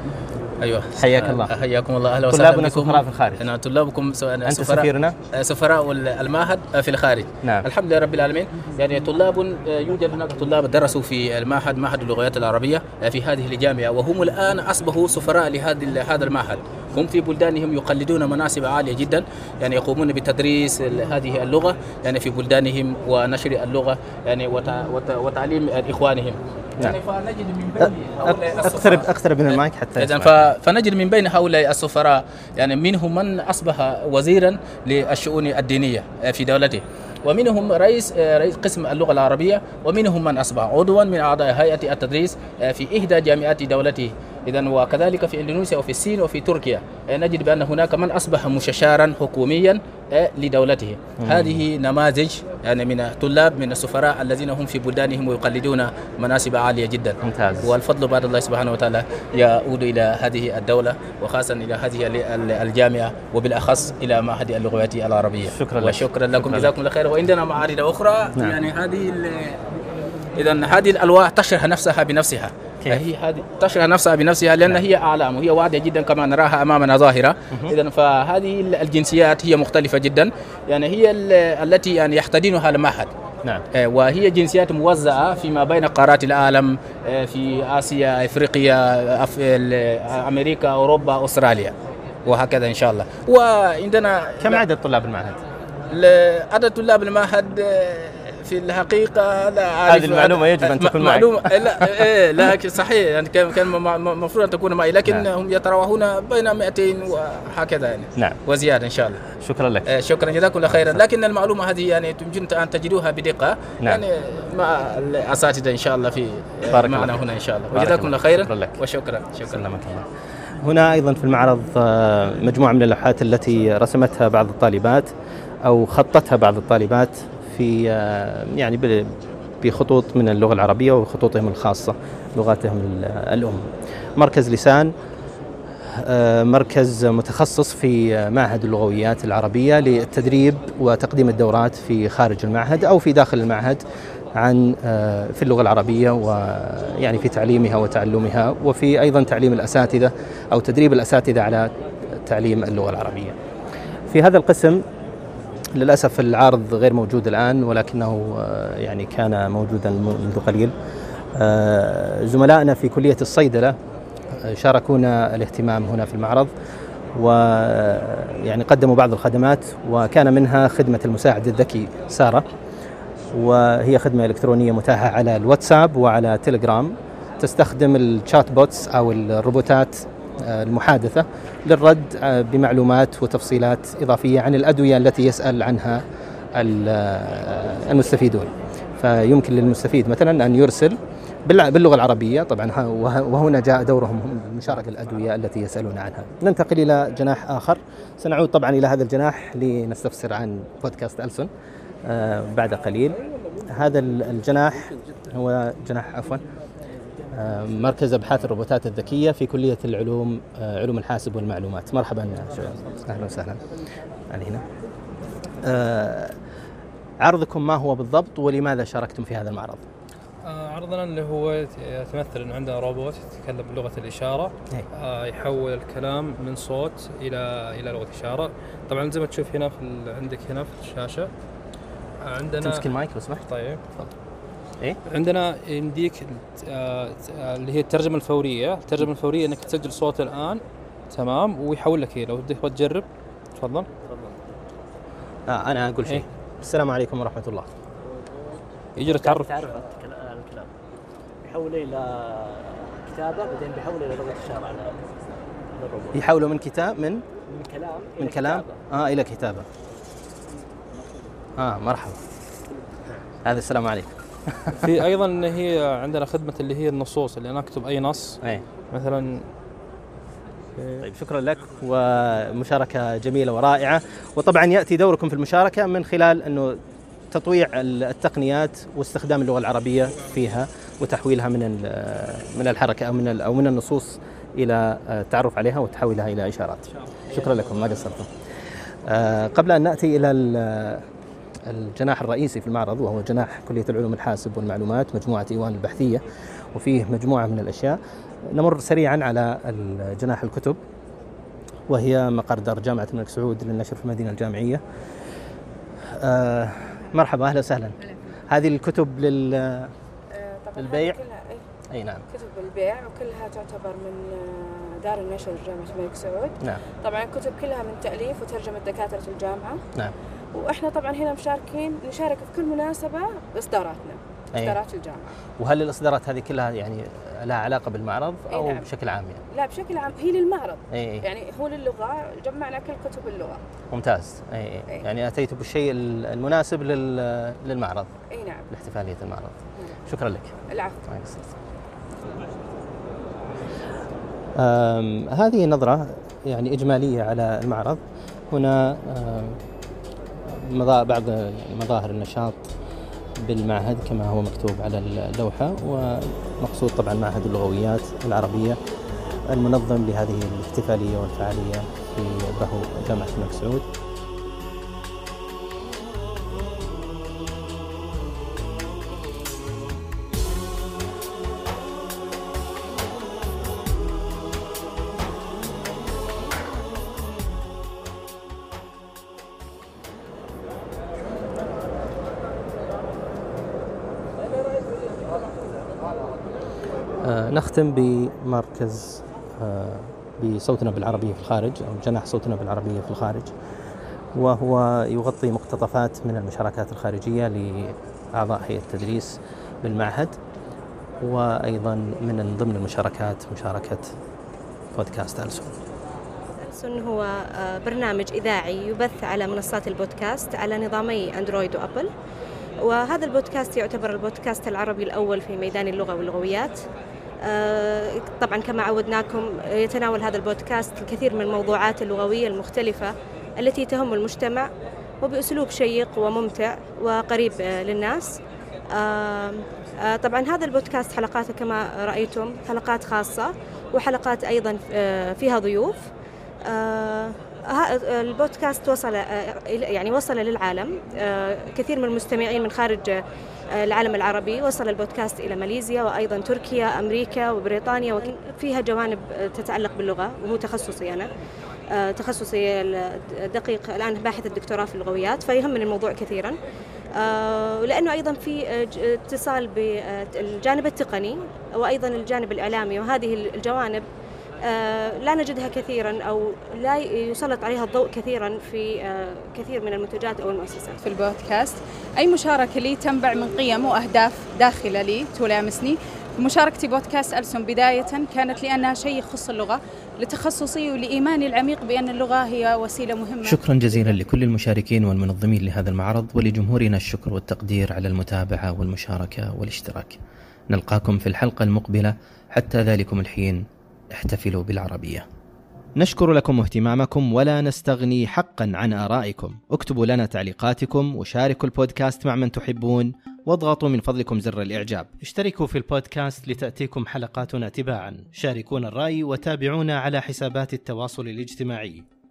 أيوه. حياك الله. حياكم الله. أهلا وسهلا طلابنا سفراء في الخارج. نعم طلابكم أنت سفيرنا؟ سفراء المعهد في الخارج. نعم. الحمد لله رب العالمين. يعني طلاب يوجد هناك طلاب درسوا في المعهد معهد اللغات العربية في هذه الجامعة وهم الآن أصبحوا سفراء لهذا هذا المعهد. هم في بلدانهم يقلدون مناصب عالية جدا يعني يقومون بتدريس هذه اللغة يعني في بلدانهم ونشر اللغة يعني وتعليم إخوانهم. نعم. يعني فنجد من بين اقترب اقترب من المايك حتى اذا فنجد من بين هؤلاء السفراء يعني منهم من أصبح وزيرا للشؤون الدينية في دولته ومنهم رئيس رئيس قسم اللغة العربية ومنهم من أصبح عضوا من أعضاء هيئة التدريس في إحدى جامعات دولته. اذا وكذلك في إندونيسيا وفي الصين وفي تركيا نجد بأن هناك من أصبح مستشارا حكوميا لدولته. مم. هذه نماذج يعني من طلاب من السفراء الذين هم في بلدانهم ويقلدون مناصب عالية جدا. ممتاز. والفضل بعد الله سبحانه وتعالى يعود إلى هذه الدولة وخاصه إلى هذه الجامعة وبالأخص إلى معهد اللغويات العربية. شكرا وشكرا لك. لكم جزاكم الله خير وعندنا معارض أخرى. نعم. يعني هذه اذا هذه الألواح تشرح نفسها بنفسها. كيف؟ هي هذه تشرح نفسها بنفسها لأن نعم. هي أعلام وهي واضحة جدا كما نراها أمامنا ظاهرة اذا فهذه الجنسيات هي مختلفة جدا يعني هي التي يعني يحتضنها المعهد نعم آه، وهي جنسيات موزعة فيما بين قارات العالم آه، في آسيا إفريقيا أف... أمريكا أوروبا أستراليا وهكذا إن شاء الله وعندنا كم عدد طلاب المعهد؟ عدد طلاب المعهد آه، في الحقيقة لا أعرف. هذه المعلومة يجب أن تكون معي. معلومه لا إيه لكن صحيح. يعني كان كان المفروض أن تكون معي لكن نعم. هم يتراوحون بين 200 وهكذا يعني. نعم. وزيادة إن شاء الله. شكرا لك. إيه شكرا جزاكم الله خيرا. لكن المعلومة هذه يعني يمكن أن تجدوها بدقة. نعم. يعني مع الأساتذة إن شاء الله في بارك معنا هنا إن شاء الله. وجزاكم الله خيرا. شكرا لك. وشكرا شكرا. سلمك الله. هنا أيضا في المعرض آه، مجموعة من اللوحات التي رسمتها بعض الطالبات أو خطتها بعض الطالبات. في آه، يعني بخطوط من اللغة العربية وخطوطهم الخاصة لغاتهم الأم. مركز لسان آه، مركز متخصص في معهد اللغويات العربية للتدريب وتقديم الدورات في خارج المعهد أو في داخل المعهد عن آه، في اللغة العربية ويعني في تعليمها وتعلمها وفي أيضا تعليم الأساتذة أو تدريب الأساتذة على تعليم اللغة العربية. في هذا القسم للأسف العارض غير موجود الآن ولكنه آه، يعني كان موجودا منذ قليل. زملائنا في كلية الصيدلة شاركونا الاهتمام هنا في المعرض ويعني قدموا بعض الخدمات وكان منها خدمة المساعد الذكي سارة وهي خدمة إلكترونية متاحة على الواتساب وعلى تليجرام. تستخدم الشات بوتس أو الروبوتات آه، المحادثة للرد بمعلومات وتفصيلات إضافية عن الأدوية التي يسأل عنها المستفيدون. فيمكن للمستفيد مثلا أن يرسل باللغة العربية طبعا وهنا جاء دورهم مشاركة الأدوية التي يسألون عنها. ننتقل إلى جناح آخر. سنعود طبعا إلى هذا الجناح لنستفسر عن بودكاست ألسن آه بعد قليل. هذا الجناح هو جناح عفوا مركز أبحاث الروبوتات الذكية في كلية العلوم آه علوم الحاسب والمعلومات. مرحبا أهلا وسهلا. علي هنا. آه، عرضكم ما هو بالضبط ولماذا شاركتم في هذا المعرض؟ آه، عرضنا اللي هو يتمثل إنه عندنا روبوت يتكلم بلغة الإشارة. إيه. آه يحول الكلام من صوت إلى إلى لغة إشارة. طبعا زي ما تشوف هنا في عندك هنا في الشاشة. آه، عندنا تمسك المايك لو سمحت. طيب. تفضل. إيه؟ عندنا يمديك آه اللي هي الترجمة الفورية. الترجمة الفورية إنك تسجل صوت الآن. تمام. ويحول لك هي لو تبغى تجرب. تفضل. تفضل آه أنا أقول شيء. إيه؟ السلام عليكم ورحمة الله. يجري تعرف. تعرف بيحوله إلى كتابة بعدين بيحوله إلى لغة الروبوت يحوله من كتاب من؟ من كلام من كلام؟ كتابة. آه إلى كتابة. آه مرحبا. هذا السلام عليكم. في أيضا هي عندنا خدمة اللي هي النصوص اللي أنا أكتب أي نص أي. مثلا طيب شكرا لك ومشاركة جميلة ورائعة وطبعا يأتي دوركم في المشاركة من خلال أنه تطويع التقنيات واستخدام اللغة العربية فيها وتحويلها من من الحركة أو من أو من النصوص إلى التعرف عليها وتحويلها إلى إشارات. شكرا لكم ما قصرتم. آه، قبل أن نأتي إلى الجناح الرئيسي في المعرض وهو جناح كلية العلوم الحاسب والمعلومات مجموعة إيوان البحثية وفيه مجموعة من الأشياء. نمر سريعا على جناح الكتب وهي مقر دار جامعة الملك سعود للنشر في المدينة الجامعية. آه، مرحبا أهلا وسهلا. هذه الكتب لل البيع أي, أي نعم. كتب البيع وكلها تعتبر من آه، دار النشر جامعة الملك سعود. نعم. طبعا الكتب كلها من تأليف وترجمة دكاترة الجامعة. نعم. وإحنا طبعا هنا مشاركين نشارك في كل مناسبة بإصداراتنا إصدارات الجامعة. وهل الإصدارات هذه كلها يعني لها علاقة بالمعرض أو نعم. بشكل عام يعني؟ لا بشكل عام هي للمعرض. أي. يعني هو للغة جمعنا كل كتب اللغة. ممتاز. أي. أي. يعني اتيتوا بالشيء المناسب للمعرض. إي نعم. لاحتفالية المعرض. شكرا لك. العفو. هذه نظرة يعني إجمالية على المعرض. هنا بعض مظاهر النشاط بالمعهد كما هو مكتوب على اللوحة ومقصود طبعا معهد اللغويات العربية المنظم لهذه الاحتفالية والفعالية في بهو جامعة الملك سعود. نختم بمركز آه، بصوتنا بالعربية في الخارج أو جناح صوتنا بالعربية في الخارج وهو يغطي مقتطفات من المشاركات الخارجية لأعضاء هيئة التدريس بالمعهد وأيضا من ضمن المشاركات مشاركة بودكاست ألسون ألسون هو آه، برنامج إذاعي يبث على منصات البودكاست على نظامي أندرويد وأبل وهذا البودكاست يعتبر البودكاست العربي الأول في ميدان اللغة واللغويات. طبعا كما عودناكم يتناول هذا البودكاست الكثير من الموضوعات اللغوية المختلفة التي تهم المجتمع وبأسلوب شيق وممتع وقريب آه، للناس. آه، طبعا هذا البودكاست حلقاته كما رأيتم حلقات خاصة وحلقات أيضا فيها ضيوف. البودكاست وصل يعني وصل للعالم. كثير من المستمعين من خارج العالم العربي وصل البودكاست إلى ماليزيا وأيضا تركيا أمريكا وبريطانيا وفيها جوانب تتعلق باللغة وهو تخصصي أنا. آه، تخصصي دقيق الآن باحث الدكتوراه في اللغويات فيهمني الموضوع كثيرا. آه، لأنه أيضا في اتصال بالجانب التقني وأيضا الجانب الإعلامي وهذه الجوانب آه، لا نجدها كثيرا أو لا يسلط عليها الضوء كثيرا في آه، كثير من المنتجات أو المؤسسات. في البودكاست أي مشاركة لي تنبع من قيم وأهداف داخلة لي تلامسني. مشاركتي بودكاست ألسن بداية كانت لأنها شيء يخص اللغة لتخصصي ولإيماني العميق بأن اللغة هي وسيلة مهمة شكرا جزيلا لكل المشاركين والمنظمين لهذا المعرض ولجمهورنا الشكر والتقدير على المتابعة والمشاركة والاشتراك نلقاكم في الحلقة المقبلة حتى ذلكم الحين احتفلوا بالعربية. نشكر لكم اهتمامكم ولا نستغني حقا عن آرائكم. اكتبوا لنا تعليقاتكم وشاركوا البودكاست مع من تحبون واضغطوا من فضلكم زر الإعجاب. اشتركوا في البودكاست لتأتيكم حلقاتنا تباعا شاركونا الرأي وتابعونا على حسابات التواصل الاجتماعي